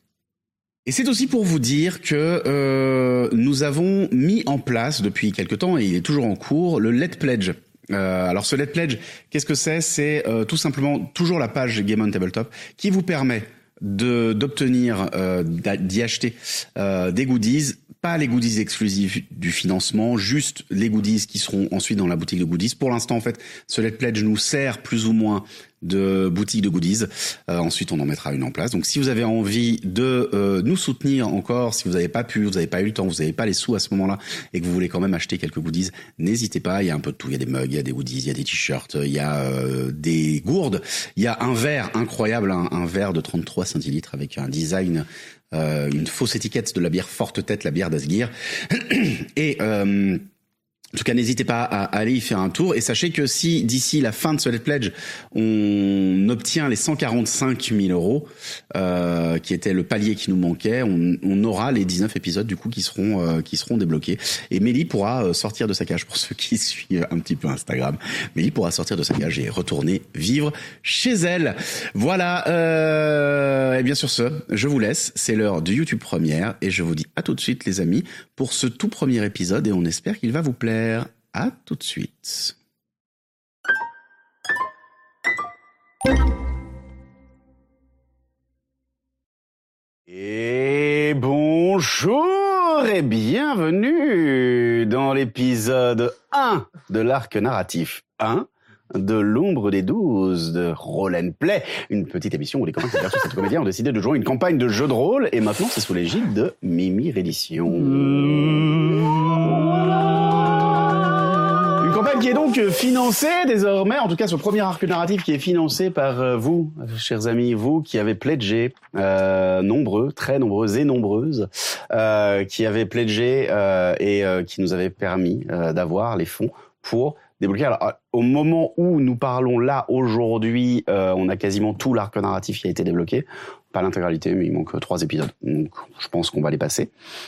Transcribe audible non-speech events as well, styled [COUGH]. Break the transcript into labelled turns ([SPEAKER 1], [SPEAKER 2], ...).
[SPEAKER 1] Et c'est aussi pour vous dire que euh, nous avons mis en place depuis quelque temps, et il est toujours en cours, le Let Pledge. Euh, alors ce Let Pledge, qu'est-ce que c'est C'est euh, tout simplement toujours la page Game on Tabletop qui vous permet de d'obtenir, euh, d'a- d'y acheter euh, des goodies, pas les goodies exclusifs du financement, juste les goodies qui seront ensuite dans la boutique de goodies. Pour l'instant, en fait, ce Let Pledge nous sert plus ou moins de boutique de goodies. Euh, ensuite, on en mettra une en place. Donc, si vous avez envie de euh, nous soutenir encore, si vous n'avez pas pu, vous n'avez pas eu le temps, vous n'avez pas les sous à ce moment-là et que vous voulez quand même acheter quelques goodies, n'hésitez pas. Il y a un peu de tout. Il y a des mugs, il y a des goodies, il y a des t-shirts, il y a euh, des gourdes, il y a un verre incroyable, un, un verre de 33 centilitres avec un design, euh, une fausse étiquette de la bière forte tête, la bière d'Asgir. [CLEARS THROAT] et euh, en tout cas, n'hésitez pas à aller y faire un tour et sachez que si d'ici la fin de ce Let Pledge, on obtient les 145 000 euros, euh, qui était le palier qui nous manquait, on, on aura les 19 épisodes du coup qui seront euh, qui seront débloqués. Et Mélie pourra euh, sortir de sa cage pour ceux qui [LAUGHS] suivent un petit peu Instagram. Mélie pourra sortir de sa cage et retourner vivre chez elle. Voilà. Euh, et bien sur ce, je vous laisse. C'est l'heure du YouTube première et je vous dis à tout de suite les amis pour ce tout premier épisode et on espère qu'il va vous plaire. À tout de suite. Et bonjour et bienvenue dans l'épisode 1 de l'arc narratif 1 de l'ombre des 12 de Roll and Play, une petite émission où les comédiens versus les comédiens ont décidé de jouer une campagne de jeu de rôle et maintenant c'est sous l'égide de Mimi Reddition. Une campagne qui est donc euh, financée désormais, en tout cas ce premier arc narratif qui est financé par euh, vous, chers amis, vous qui avez pledgé, euh, nombreux, très nombreux et nombreuses, euh, qui avez pledgé euh, et euh, qui nous avez permis euh, d'avoir les fonds pour débloquer. Alors, euh, au moment où nous parlons là aujourd'hui, euh, on a quasiment tout l'arc narratif qui a été débloqué. Pas l'intégralité, mais il manque euh, trois épisodes. Donc, je pense qu'on va les passer.